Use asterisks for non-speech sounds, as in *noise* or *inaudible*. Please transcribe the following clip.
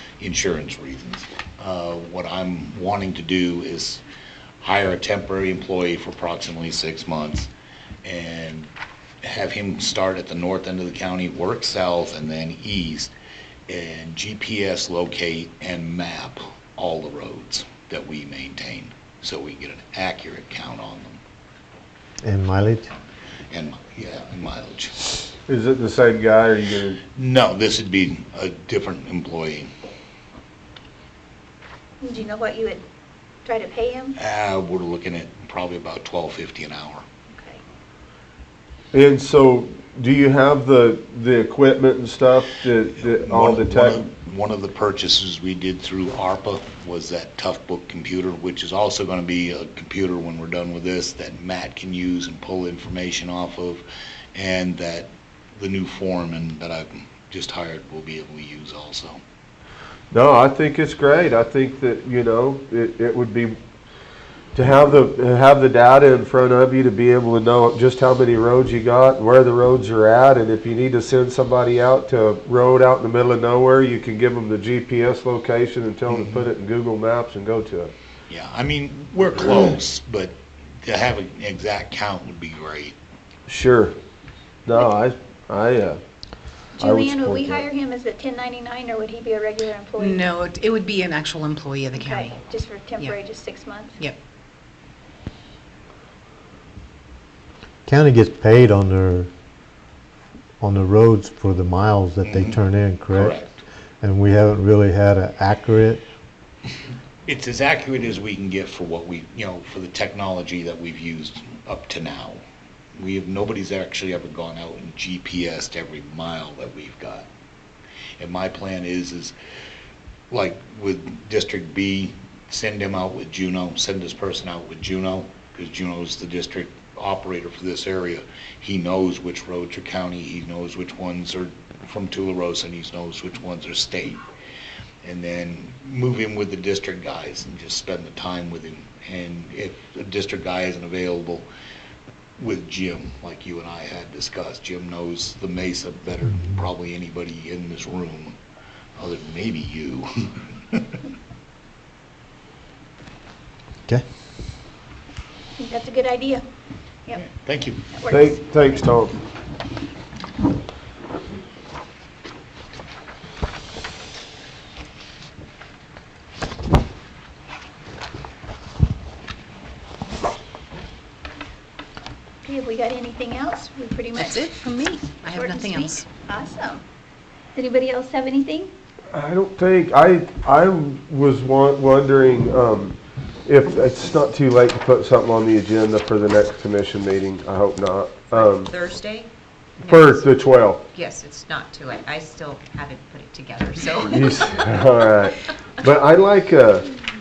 insurance reasons. Uh, What I'm wanting to do is hire a temporary employee for approximately six months and have him start at the north end of the county, work south and then east, and GPS locate and map all the roads that we maintain, so we get an accurate count on them, And mileage? and, yeah, and mileage. Is it the same guy, or you gonna? No, this would be a different employee. Do you know what you would try to pay him? Uh, we're looking at probably about twelve fifty an hour. Okay. And so, do you have the, the equipment and stuff that, that all One- the one tech? of- One of the purchases we did through ARPA was that Tough Book computer, which is also gonna be a computer when we're done with this that Matt can use and pull information off of, and that the new foreman that I've just hired will be able to use also. No, I think it's great. I think that, you know, it, it would be, to have the, to have the data in front of you to be able to know just how many roads you got, where the roads are at, and if you need to send somebody out to a road out in the middle of nowhere, you can give them the GPS location and tell them to put it in Google Maps and go to it. Yeah, I mean, we're close, but to have an exact count would be great. Sure. No, I, I, uh, I would Julianne, would we support that. hire him as a 1099, or would he be a regular employee? No, it it would be an actual employee of the county. Okay, just for temporary, just six months? Yep. County gets paid on their, on the roads for the miles that they turn in, correct? And we haven't really had an accurate, It's as accurate as we can get for what we, you know, for the technology that we've used up to now. We have, nobody's actually ever gone out and GPSed every mile that we've got. And my plan is, is like with District B, send him out with Juno, send this person out with Juno, because Juno's the district operator for this area. He knows which roads are county, he knows which ones are from Tularosa, and he knows which ones are state and then move him with the district guys and just spend the time with him. And if the district guy isn't available, with Jim, like you and I had discussed, Jim knows the Mesa better than probably anybody in this room, other than maybe you. *laughs* okay? I think That's a good idea. Yep, Thank you. that Thank, works. thanks, Tom. Okay, have we got anything else? We pretty much. That's it from me. I have short and nothing sweet. else. Awesome. Does anybody else have anything? I don't think, I, I was wa- wondering, um, if it's not too late to put something on the agenda for the next commission meeting, I hope not. Um, Thursday? for the twelve. Yes, it's not too late. I still haven't put it together, so. You s- *laughs* All right. But I like a,